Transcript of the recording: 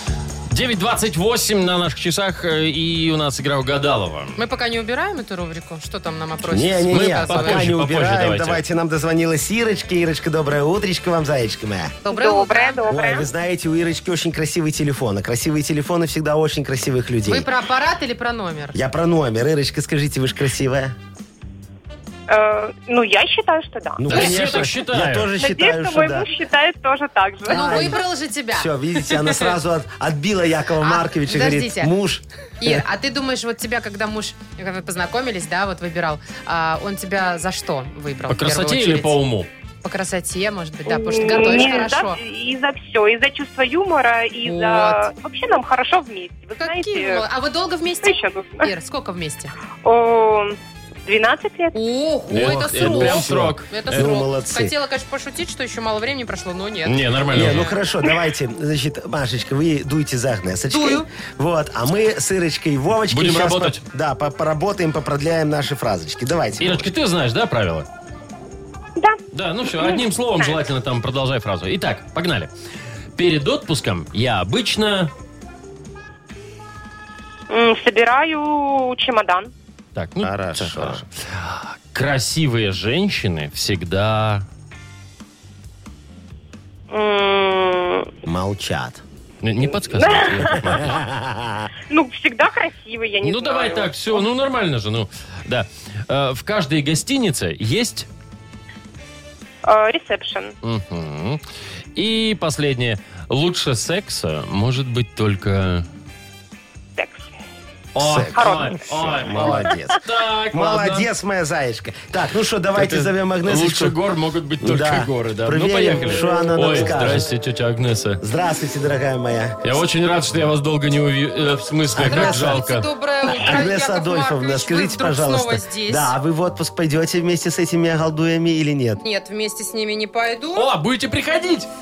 9.28 на наших часах, э, и у нас игра угадалова. Мы пока не убираем эту рубрику. Что там нам опросить? Мы Не-не-не, попозже, пока не попозже убираем. давайте. давайте. нам дозвонилась Ирочка. Ирочка, доброе утречко вам, зайчка моя. Доброе утро. Ой, вы знаете, у Ирочки очень красивый телефон. А красивые телефоны всегда очень красивых людей. Вы про аппарат или про номер? Я про номер. Ирочка, скажите, вы же красивая. Э, ну, я считаю, что да. Ну, Да все так Я считают. тоже считаю, Надеюсь, что Ну, что мой да. муж считает тоже так же. А, Ну, выбрал же тебя. А, Все, видите, она сразу от- отбила Якова Марковича. Говорит, подождите. муж, Ир, а ты думаешь, вот тебя, когда муж, когда вы познакомились, да, вот выбирал, а он тебя за что выбрал? По в первую красоте или очередь? по уму? По красоте, может быть, да, потому что ты готовишь Не, хорошо. да, и за все, и за чувство юмора, и за... Вообще нам хорошо вместе. Вы Какие? знаете, мол- А вы долго что вместе? еще нужно? Ир, сколько вместе? О, 12 лет. Ого, это Ох, Э, это прям срок. срок. Это Ну, срок. молодцы. Хотела, конечно, пошутить, что еще мало времени прошло, но нет. Не, нормально. Не, ну хорошо, давайте. Значит, Машечка, вы дуйте за Агнесочкой. Дую. Вот, а мы с Ирочкой и Вовочкой... Будем щас работать. по- да, по- поработаем, попродляем наши фразочки. Давайте. Ирочка, ты знаешь, да, правила? Да. Да, ну все, одним словом желательно там продолжай фразу. Итак, погнали. Перед отпуском я обычно... М, Собираю чемодан. Так, ну, Хорошо. так, Красивые женщины всегда... М, Молчат. Н- Не подсказывайте. Яков Маркович. Ну, всегда красивый, я не Ну знаю. давай так, все, ну нормально же, ну. Да. Э, В каждой гостинице есть... Э, Ресепшн. Мгм. И последнее. Лучше секса может быть только... Секс. Ой, Секс. ой, ой, Молодец. Так, ладно. Молодец, моя заячка. Так, ну что, давайте Это зовем Лучше Агнесочку. гор могут быть только Да. горы, да. ну, Проверим, поехали. что она нам Ой, скажет. здрасте, тетя Агнеса. Здравствуйте, дорогая моя. Я очень рад, что я вас долго не увидел. в смысле, как Агнеса. жалко. Доброе утро, Яков А, Агнеса Маркович. Адольфовна, Вы скажите, вдруг пожалуйста. снова здесь? Да, а вы в отпуск пойдете вместе с этими голдуями или нет? Нет, вместе с ними не пойду. О, будете приходить?